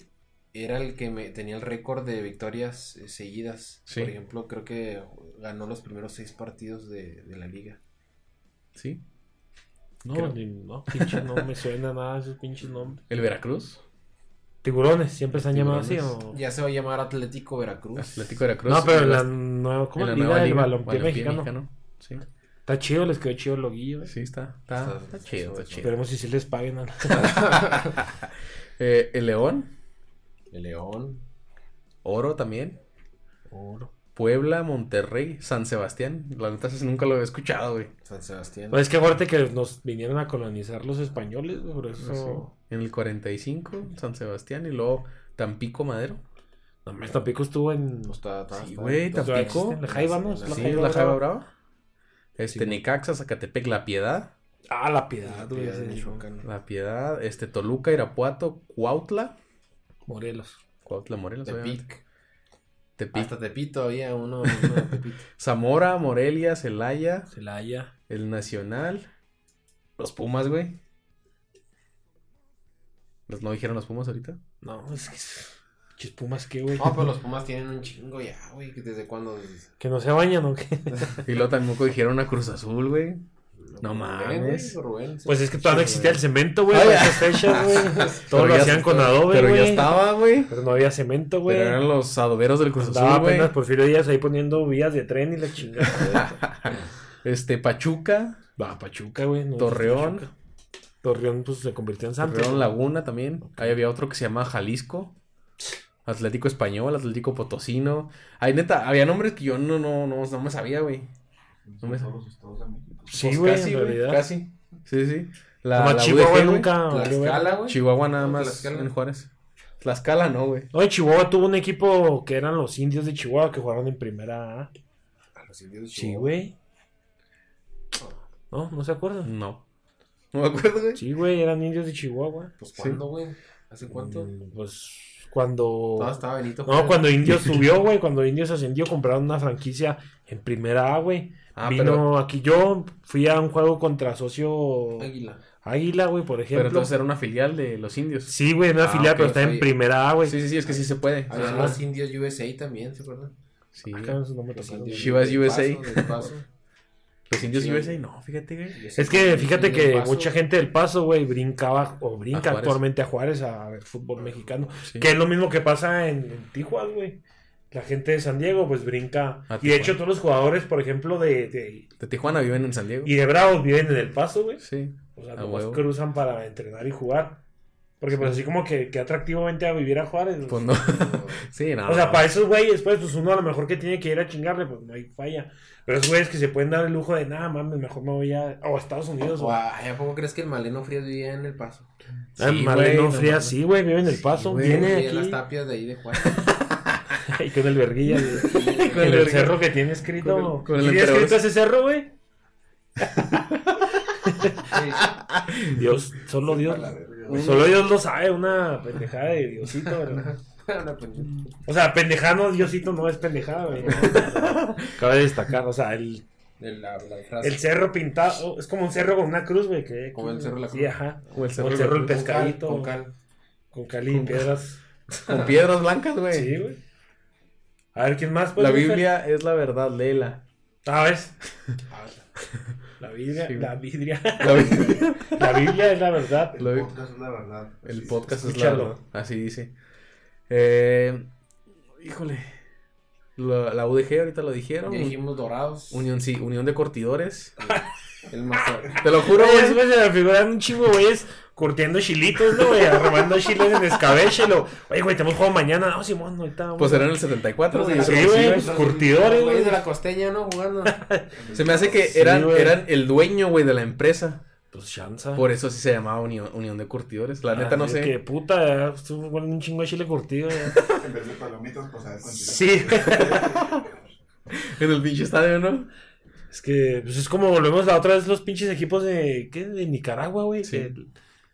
era el que me, tenía el récord de victorias eh, seguidas. Sí. Por ejemplo, creo que ganó los primeros seis partidos de, de la liga. ¿Sí? No, Creo. ni- no, pinche no me suena nada esos pinches nombres. El Veracruz, Tiburones, siempre se han llamado así Tiburones. o. Ya se va a llamar Atlético Veracruz. Atlético Veracruz. No, pero en en la en nueva, ¿cómo la liga nueva del liga, balompié balompié mexicano? Sí, Está chido, les quedó chido el loguillo. eh. sí, está, está, Está- está está chido, está suave. chido. Esperemos si sí les paguen. a- Eh, el León, El León. Oro también, Oro. Puebla, Monterrey, San Sebastián. La neta, ese nunca lo he escuchado, güey. San Sebastián. Pues es que acuérdate que nos vinieron a colonizar los españoles, güey, por eso. Ah, Sí. En el 45, San Sebastián y luego Tampico, Madero. No mames, Tampico estuvo en. No está- está- Sí, está- güey, está- Tampico. existe en la Jaiba, ¿no? Es la Sí, Jaiba la Jaiba Brava. Brava. Este, Sí. Necaxa, Zacatepec, La Piedad. Ah, la está- piedad, güey. está- sí, Michoacán. La Piedad, este, Toluca, Irapuato, Cuautla. Morelos. Cuautla, Morelos, obviamente. Tepic. Tepic. Hasta Tepito había uno, uno de Tepito. Zamora, Morelia, Celaya, Celaya. El Nacional. Los Pumas, güey. ¿Los no dijeron los Pumas ahorita? No, es que. Pinches pumas, ¿qué, güey? No, pero los Pumas tienen un chingo ya, güey. que ¿Desde cuándo? Que no se bañan, ¿o qué? Y luego tampoco dijeron a Cruz Azul, güey. No Rubén, mames. güey, Rubén, sí. Pues es que todavía no Sí, existía el güey. cemento, güey. Ay, para esas fechas, güey. Todo Pero lo ya- hacían con adobe, Pero ya güey. estaba, güey. Pero no había cemento, güey. Pero eran los adoberos del Cruz Andaba Azul, güey. apenas Porfirio Díaz ahí poniendo vías de tren y la chingada. güey. Este, Pachuca, Va, Pachuca, güey. no, Torreón. Pachuca. Torreón, pues se convirtió en Santos. Torreón Laguna también. Ahí había otro que se llama Jalisco. Atlético Español, Atlético Potosino. Ay, neta, había nombres que yo no, no, no, no me sabía, güey. En No me- todos los estados de México. Sí, Pues güey, casi, en realidad. Casi. Sí, sí. La, Como la Chihuahua UDG, güey. nunca. valió verga. Tlaxcala, güey. Chihuahua nada No, más Tlaxcala. en Juárez. Tlaxcala no, güey. No, y Chihuahua tuvo un equipo que eran los indios de Chihuahua que jugaron en primera A. A los indios de Sí, Chihuahua. güey. No, no se acuerdan. No. No me acuerdo, güey. Sí, güey, eran indios de Chihuahua. Pues Sí. cuándo, güey. ¿Hace cuánto? Mm, Pues cuando. Todavía estaba Benito. No, cuando Indios subió, güey, cuando Indios ascendió, compraron una franquicia en primera A, güey. Ah, Vino pero, aquí yo, fui a un juego contra socio Águila. Águila, güey, por pero ejemplo. entonces era una filial de los indios. Sí, güey, una Ah, filial, ok, pero está oye. en primera A, güey. Sí, sí, sí, es que sí se puede. Había Ajá. los indios USA también, ¿se acuerdan? Sí. Acá no se- no me Los tocaron, indios güey. Chivas del USA. Paso, del Paso. Los indios Sí. USA, no, fíjate, güey. Yo sé Es que los fíjate indios del que Paso- mucha gente del paso, güey, brincaba o brinca Juárez. Ah. actualmente a Juárez a ver fútbol mexicano. Sí. Que es lo mismo que pasa en, en Tijuana, güey. La gente de San Diego, pues brinca. A y de Tijuana. hecho, todos los jugadores, por ejemplo, de, de- De Tijuana viven en San Diego. y de Bravos viven en el paso, güey. Sí. O sea, A nomás huevo. cruzan para entrenar y jugar. Porque, pues, así como que, que atractivo vente a vivir a Juárez. güey. Pues no. sí, no. O sea, no. para esos güeyes, pues, pues uno a lo mejor que tiene que ir a chingarle, pues no hay falla. Pero esos güeyes que se pueden dar el lujo de, nada, mames, mejor me voy a, o a Estados Unidos. O, o a ay, ¿A poco crees que el Maleno Frías vivía en El Paso? Sí, Ah, Marlene güey, no Frías, mames. sí, güey, vive en El Paso. güey. viene Vivía en las aquí. tapias de ahí de Juárez. Y con el verguilla. güey. Con el el, verguilla. cerro que tiene escrito. Con el- con el ¿Tiene emperador. escrito ese cerro, güey? Sí. Dios, solo Dios. A la verga, güey. Un- Solo Dios lo sabe, una pendejada de Diosito, ¿verdad? Una pendeja. O sea, pendejano Diosito no es pendejada, güey. Cabe destacar, o sea, el, De la- la frase. el cerro pintado es como un cerro con una cruz, güey. que- Como el cerro de la Sí, cruz. ajá. O el Como cerro, el cerro del Con cal, pescadito. Con cal. Con cali y piedras. Con piedras blancas, güey. Sí, güey. A ver, ¿quién más? pues, la Lufer? Biblia es la verdad, léela. Ah, ¿ves? Ah, La Biblia, Sí, güey. la Biblia. La Biblia- La Biblia es la verdad. El Lo vi. podcast es la verdad. el Sí, podcast es la Escúchalo. verdad. Así dice. Eh, híjole. La, la UDG ahorita lo dijeron. Ya dijimos Dorados. Unión, sí, Unión de Curtidores. El Ah, Mazatlán. Te lo juro, Pero güey. después se me figuran un chingo, de güeyes, curtiendo chilitos, ¿no, güey? Arrumando chiles en escabeche. Lo... Oye, güey, tenemos juego mañana. No, Simón, ahorita. vamos. Pues era en el 74, güey. Sí, güey, pues, Los- curtidores, los güeyes güey. de la costeña, ¿no? Jugando. Se me hace que Sí, eran, güey. eran el dueño, güey, de la empresa. Pues chanza. Por eso sí se llamaba Unión, Unión de Curtidores. La neta no Así sé. Ah, Que puta, ya, estuvo con un chingo de chile curtido. ya. En vez de palomitas, pues a ver con chile. Sí, güey. En el pinche estadio, ¿no? Es que, pues es como volvemos la otra vez los pinches equipos de. ¿Qué? De Nicaragua, güey. Sí. que-